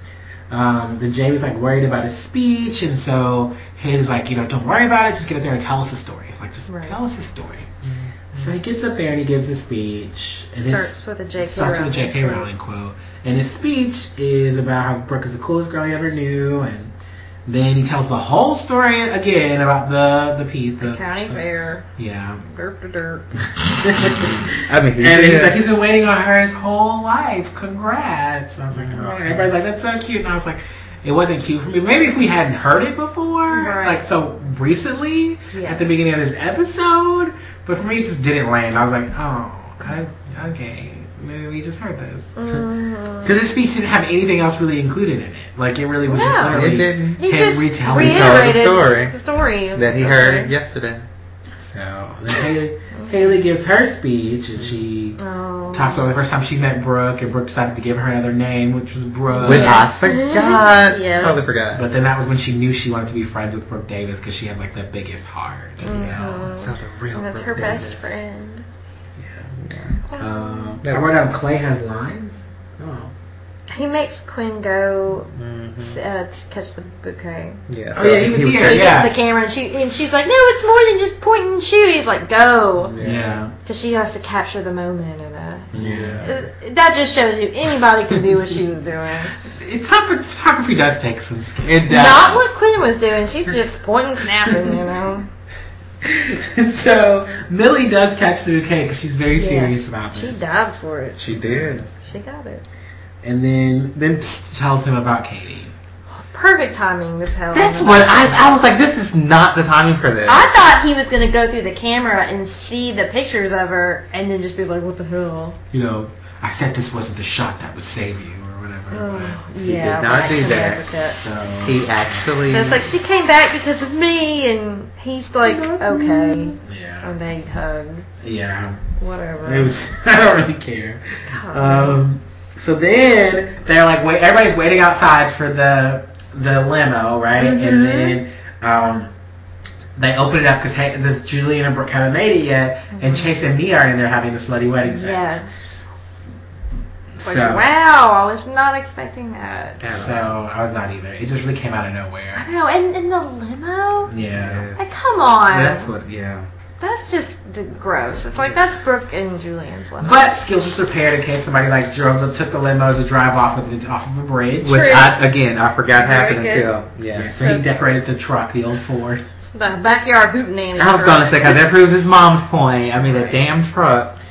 um, then Jay was like worried about his speech, and so he's like, you know, don't worry about it. Just get up there and tell us a story. Like, just Right. Mm-hmm. tell us a story. So he gets up there and he gives his speech. And his- Starts with a J.K. Starts with a Rowling J.K. quote. Rowling quote, and his speech is about how Brooke is the coolest girl he ever knew, and then he tells the whole story again about the the piece. The, The county fair. Yeah. Derp, derp, derp. I mean, he And did. he's like, he's been waiting on her his whole life. Congrats. I was like, oh. and everybody's like, that's so cute. And I was like, it wasn't cute for me. Maybe if we hadn't heard it before, Right. like so recently Yes. at the beginning of this episode. But for me, it just didn't land. I was like, oh, I, okay. Maybe we just heard this. Mhm. Because his speech didn't have anything else really included in it. Like, it really was No. just literally It didn't. He him just retelling He told the reiterated story the story that he Okay. heard yesterday. So then Haley, Haley gives her speech and she Oh. talks about the first time she met Brooke and Brooke decided to give her another name, which was Brooke. Which Yes. I forgot. Uh, Yeah. Totally forgot. but then that was when she knew she wanted to be friends with Brooke Davis because she had like the biggest heart. You Mm-hmm. know? so the real And that's her Brooke best Davis. friend. Um, That I was- wrote down Clay has lines. Oh, He makes Quinn go Mhm. uh, to catch the bouquet. Yeah. Oh, yeah, he was here. He Yeah. gets the camera and she and she's like, no, it's more than just point and shoot. He's like, go, yeah, because she has to capture the moment and uh, yeah. it- that just shows you anybody can do what she was doing. It's tough. Photography does take some skill. It does. Not what Quinn was doing. She's just pointing, snapping, you know. so Millie does catch the bouquet because she's very Yes. serious about She this. died for it. She did. She got it. And then then tells him about Katie. perfect timing with Helen. That's what I, I was like. This is not the timing for this. I thought he was gonna go through the camera and see the pictures of her, and then just be like, "What the hell?" You know, I said this wasn't the shot that would save you or whatever. um, Oh, yeah. did not right, do she that. never did. but, so- he actually. So it's like she came back because of me, and he's like, "Okay," yeah, and they hug, yeah. whatever. It was. I don't really care. God. Um, so then they're like, wait, everybody's waiting outside for the the limo, right? Mhm. And then um, they open it up because hey, this Julian and Brooke haven't made it yet, and Chase and Mia are in there having the slutty wedding sex. yes. Like, So, wow, I was not expecting that. so I was not either. It just really came out of nowhere. I know, and in the limo. Yeah. Yes. Like, come on. That's what. Yeah. That's just d- gross. It's like that's Brooke and Julian's limo. But skills was prepared in case somebody like drove the, took the limo to drive off of the, off of a bridge. Which True. I again I forgot Very happened good. until yeah. Yeah, so he decorated the truck, the old Ford. the backyard hootenanny. I was truck. gonna say because that proves his mom's point. I mean that damn truck.